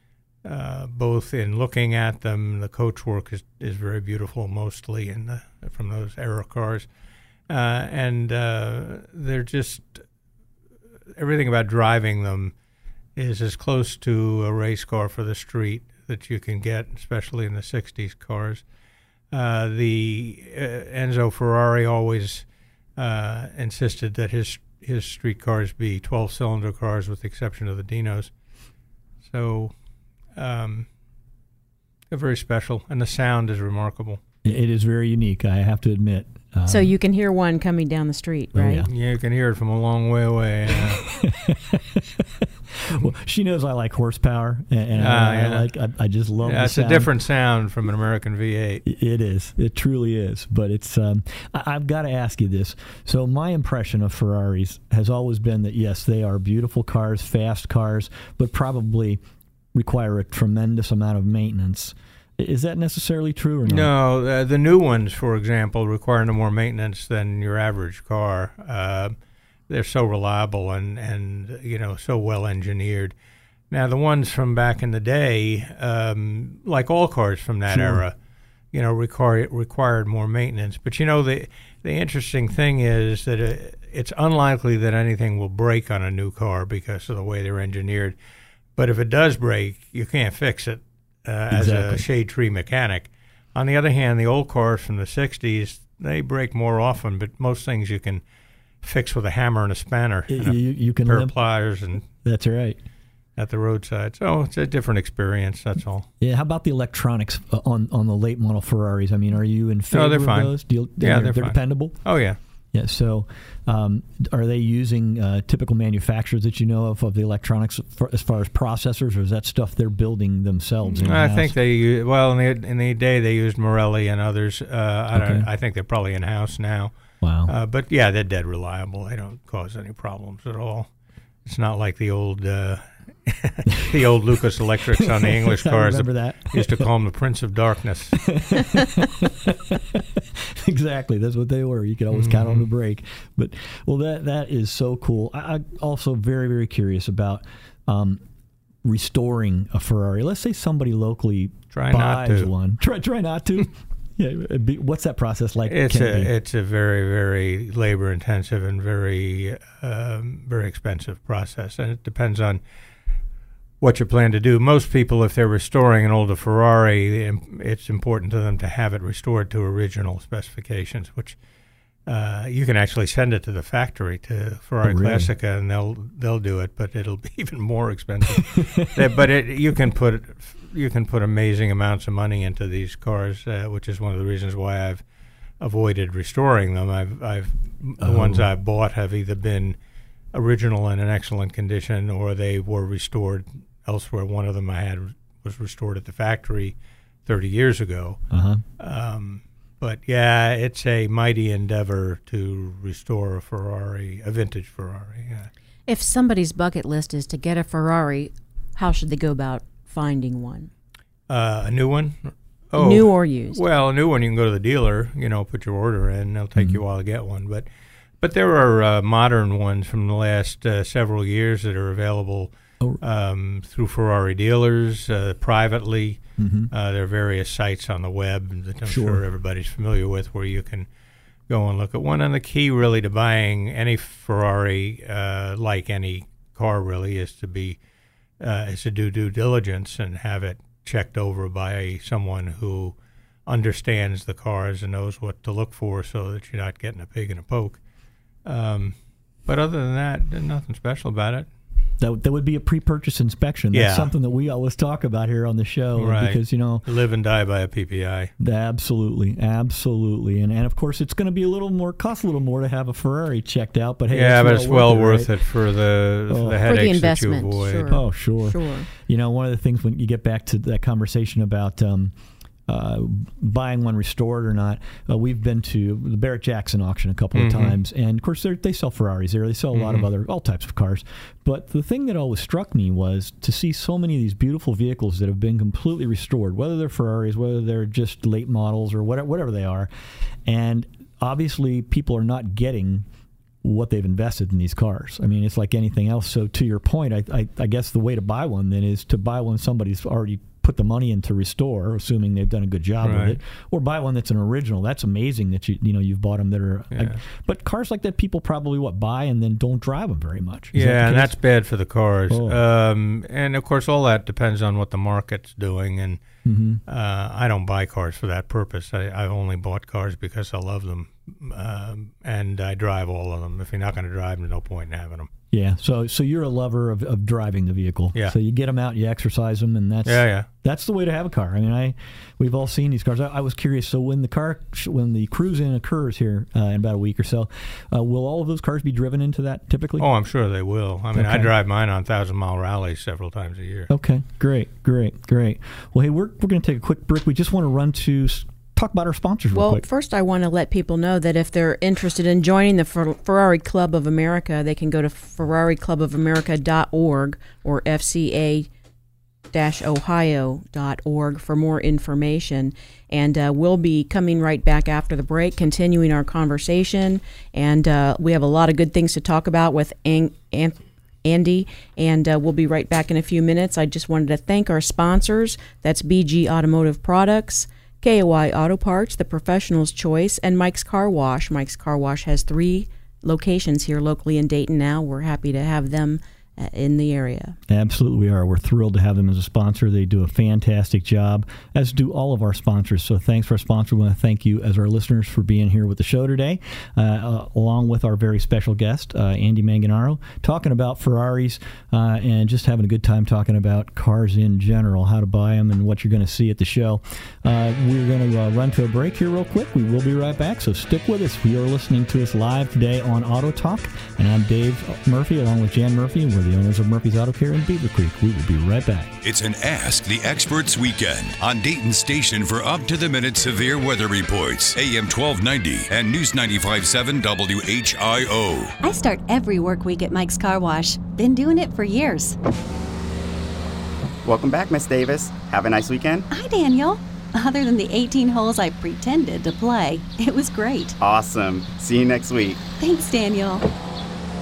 Uh, both in looking at them, the coachwork is, is very beautiful, mostly in the, from those era cars, uh, and uh, they're just everything about driving them is as close to a race car for the street that you can get, especially in the '60s cars. Uh, the uh, Enzo Ferrari always uh, insisted that his his street cars be 12-cylinder cars, with the exception of the Dinos. So um, they're very special, and the sound is remarkable. It is very unique, I have to admit. Um, so you can hear one coming down the street, Oh, right? yeah. Yeah, you can hear it from a long way away. Uh, well, she knows I like horsepower, and, and Ah, I, I like. I, I just love. yeah, the it's a different sound from an American V8. It is. It truly is. But it's. Um, I, I've got to ask you this. So my impression of Ferraris has always been that yes, they are beautiful cars, fast cars, but probably require a tremendous amount of maintenance. Is that necessarily true or not? No, uh, the new ones, for example, require no more maintenance than your average car. Uh, they're so reliable and, and you know so well engineered. Now the ones from back in the day, um, like all cars from that Sure. era, you know, require, required more maintenance. But you know the the interesting thing is that uh it's unlikely that anything will break on a new car because of the way they're engineered. But if it does break, you can't fix it uh, as a shade tree mechanic. On the other hand, the old cars from the '60s they break more often, but most things you can fix with a hammer and a spanner, and a You, you can pair limp. of pliers, and That's right. at the roadside. So it's a different experience. That's all. Yeah. How about the electronics uh, on on the late model Ferraris? I mean, are you in favor they're of fine. those? Do you, Yeah, they're, they're dependable. Oh yeah. Yeah. So, um, are they using uh, typical manufacturers that you know of of the electronics for, as far as processors, or is that stuff they're building themselves? I think they well in the in the day they used Marelli and others. Uh, I don't. I think they're probably in house now. Wow. Uh, but yeah, they're dead reliable. They don't cause any problems at all. It's not like the old uh, the old Lucas Electrics on the English cars. I remember that. used to call them the Prince of Darkness. exactly. That's what they were. You could always count on Mm-hmm. the brake. But well, that that is so cool. I, I'm also very very curious about um, restoring a Ferrari. Let's say somebody locally Try not to. one. Try try not to. yeah. be- What's that process like? It's a be? it's a very very labor intensive and very um, very expensive process, and it depends on what you plan to do. Most people, if they're restoring an older Ferrari, it's important to them to have it restored to original specifications, which uh, you can actually send it to the factory to Ferrari Oh, really? Classiche, and they'll they'll do it, but it'll be even more expensive. But it, you can put you can put amazing amounts of money into these cars, uh, which is one of the reasons why I've avoided restoring them. I've I've the ones Oh. I've bought have either been original and in excellent condition, or they were restored elsewhere. One of them I had was restored at the factory 30 years ago. Uh huh. Um, but yeah, it's a mighty endeavor to restore a Ferrari, a vintage Ferrari. Yeah. If somebody's bucket list is to get a Ferrari, how should they go about finding one? Uh, a new one? Oh, New or used? Well, a new one you can go to the dealer, you know, put your order in. They'll take you a while to get one, but but there are uh, modern ones from the last uh, several years that are available Oh. um, through Ferrari dealers uh, privately. hmm Uh, there are various sites on the web that I'm Sure. sure. everybody's familiar with where you can go and look at one. And the key, really, to buying any Ferrari, uh, like any car, really, is to be uh, is to do due diligence and have it checked over by someone who understands the cars and knows what to look for, so that you're not getting a pig in a poke. Um, but other than that, nothing special about it. That, that would be a pre-purchase inspection. That's Yeah. something that we always talk about here on the show Right. because you know Live and die by a PPI. absolutely, absolutely, and and of course it's going to be a little more cost a little more to have a Ferrari checked out, but hey, yeah, but it's well worth right? it for the Oh. For the the headaches that you avoid. sure. Oh, sure. Sure. You know, one of the things when you get back to that conversation about um, uh, buying one restored or not, uh, we've been to the Barrett Jackson auction a couple of Mhm. times, and of course they're- sell Ferraris there. They sell a lot of Mhm. other all types of cars. But the thing that always struck me was to see so many of these beautiful vehicles that have been completely restored, whether they're Ferraris, whether they're just late models or whatever, whatever they are, and obviously people are not getting what they've invested in these cars. I mean, it's like anything else. So to your point, I, I, I guess the way to buy one then is to buy one somebody's already put the money in to restore, assuming they've done a good job Right. with it, or buy one that's an original. That's amazing that you you know you've bought them that are. like- Yeah. but cars like that, people probably what buy and then don't drive them very much. Is that Yeah, and that's bad for the cars. Oh. Um, and of course, all that depends on what the market's doing. And Mhm. uh, I don't buy cars for that purpose. I, I've only bought cars because I love them, um, and I drive all of them. If you're not going to drive, there's no point in having them. Yeah. So so you're a lover of, of driving the vehicle. Yeah. So you get them out, you exercise them, and that's Yeah, yeah. that's the way to have a car. I mean, I we've all seen these cars. I, I was curious. So when the car when the cruise in occurs here uh, in about a week or so, uh, will all of those cars be driven into that typically? Oh, I'm sure they will. I mean, I drive mine on thousand mile rallies several times a year. Okay, great, great, great. Well, hey, we're we're going to take a quick break. We just want to run to talk about our sponsors real Well, first, I want to let people know that if they're interested in joining the Fer- Ferrari Club of America, they can go to FerrariClubOfAmerica.org or FCA ohio.org for more information. And uh, we'll be coming right back after the break, continuing our conversation. And uh, we have a lot of good things to talk about with Ang- An- Andy, and uh, we'll be right back in a few minutes. I just wanted to thank our sponsors. That's BG Automotive Products, KOI Auto Parts, The Professional's Choice, and Mike's Car Wash. Mike's Car Wash has three locations here locally in Dayton now. We're happy to have them in the area. Absolutely, we are. We're thrilled to have them as a sponsor. They do a fantastic job, as do all of our sponsors. So, thanks for our sponsor. We want to thank you, as our listeners, for being here with the show today, uh, uh, along with our very special guest, uh, Andy Manganaro, talking about Ferraris uh, and just having a good time talking about cars in general, how to buy them, and what you're going to see at the show. Uh, we're going to uh, run to a break here, real quick. We will be right back, so stick with us. We are listening to us live today on Auto Talk, and I'm Dave Murphy, along with Jan Murphy, we're the owners of Murphy's Auto Care in Beavercreek. We will be right back. It's an Ask the Experts weekend on Dayton Station for up to the minute severe weather reports. AM 1290 and News 95.7 WHIO. I start every work week at Mike's Car Wash. Been doing it for years. Welcome back, Miss Davis. Have a nice weekend. Hi, Daniel. Other than the 18 holes I pretended to play, it was great. Awesome. See you next week. Thanks, Daniel.